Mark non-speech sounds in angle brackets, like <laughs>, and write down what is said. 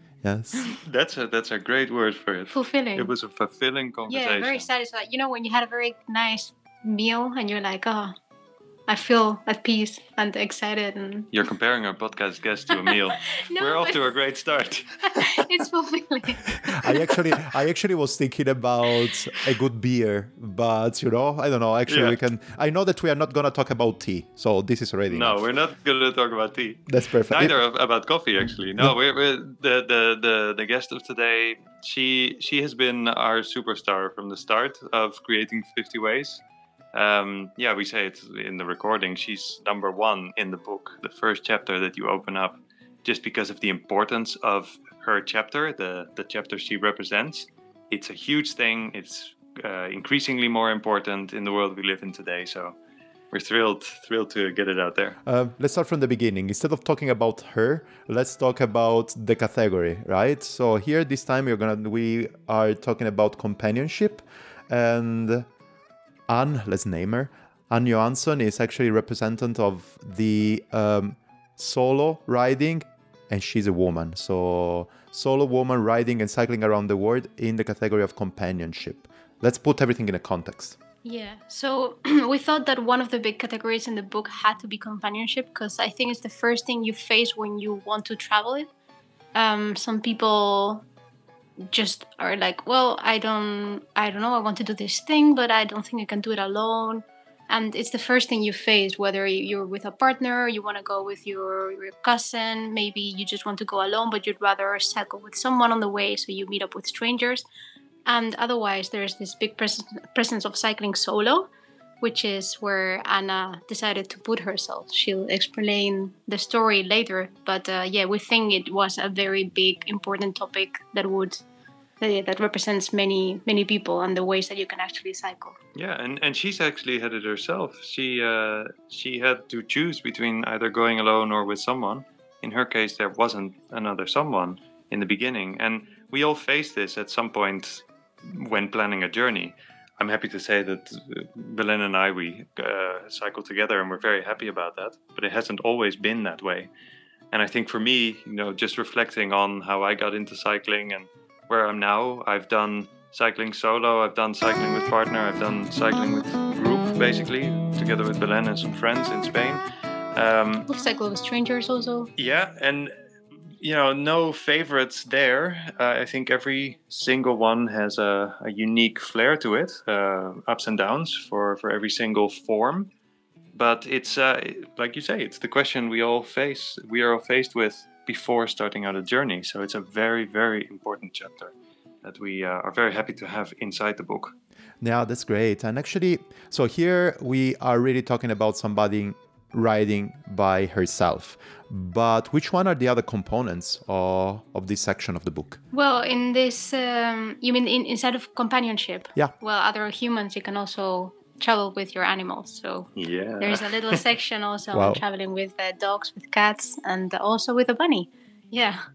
Yes. <laughs> That's a that's a great word for it. Fulfilling. It was a fulfilling conversation. yeah, very satisfied. You know, when you had a very nice meal and you're like, oh, I feel at peace and excited and You're comparing our podcast guest to a meal. <laughs> No, We're off to a great start. <laughs> it's fulfilling. <laughs> I actually, I actually was thinking about a good beer, but you know, I don't know. Actually, Yeah. we can. I know that we are not gonna talk about tea, so this is already No, enough. we're not going to talk about tea. That's perfect. Neither of, about coffee, actually. No, we're, we're the, the the the guest of today. She she has been our superstar from the start of creating 50 ways. Um, yeah, we say it in the recording. She's number one in the book, the first chapter that you open up, just because of the importance of her chapter, the the chapter she represents. It's a huge thing. It's uh, increasingly more important in the world we live in today. So. We're thrilled, thrilled to get it out there. Uh, let's start from the beginning. Instead of talking about her, let's talk about the category, right? So here, this time, we're gonna we are talking about companionship, and Anne, let's name her. Anne Johansson is actually representative of the um, solo riding, and she's a woman. So solo woman riding and cycling around the world in the category of companionship. Let's put everything in a context. Yeah, so <clears throat> we thought that one of the big categories in the book had to be companionship because I think it's the first thing you face when you want to travel it. Um, some people just are like, well, I don't, I don't know, I want to do this thing, but I don't think I can do it alone. And it's the first thing you face, whether you're with a partner, you want to go with your, your cousin, maybe you just want to go alone, but you'd rather cycle with someone on the way, so you meet up with strangers and otherwise there's this big pres- presence of cycling solo which is where anna decided to put herself she'll explain the story later but uh, yeah we think it was a very big important topic that would uh, that represents many many people and the ways that you can actually cycle Yeah, and, and she's actually had it herself. She uh, she had to choose between either going alone or with someone. In her case, there wasn't another someone in the beginning, and we all face this at some point when planning a journey. I'm happy to say that uh, Belen and I we uh, cycle together, and we're very happy about that. But it hasn't always been that way. And I think for me, you know, just reflecting on how I got into cycling and where I'm now, I've done cycling solo, I've done cycling with partner, I've done cycling with group, basically, together with Belen and some friends in Spain. Um, we've cycled with strangers also yeah, and you know, no favorites there. Uh, I think every single one has a, a unique flair to it, uh, ups and downs for for every single form. But it's uh, like you say, it's the question we all face. We are all faced with before starting out a journey. So it's a very, very important chapter that we uh, are very happy to have inside the book. Yeah, that's great. And actually, so here we are really talking about somebody riding by herself. But which one are the other components of, of this section of the book? well in this um, you mean in, inside of companionship Yeah. well other humans you can also travel with your animals so Yeah. There's a little <laughs> section also Wow. on traveling with uh, dogs, with cats, and also with a bunny. Yeah.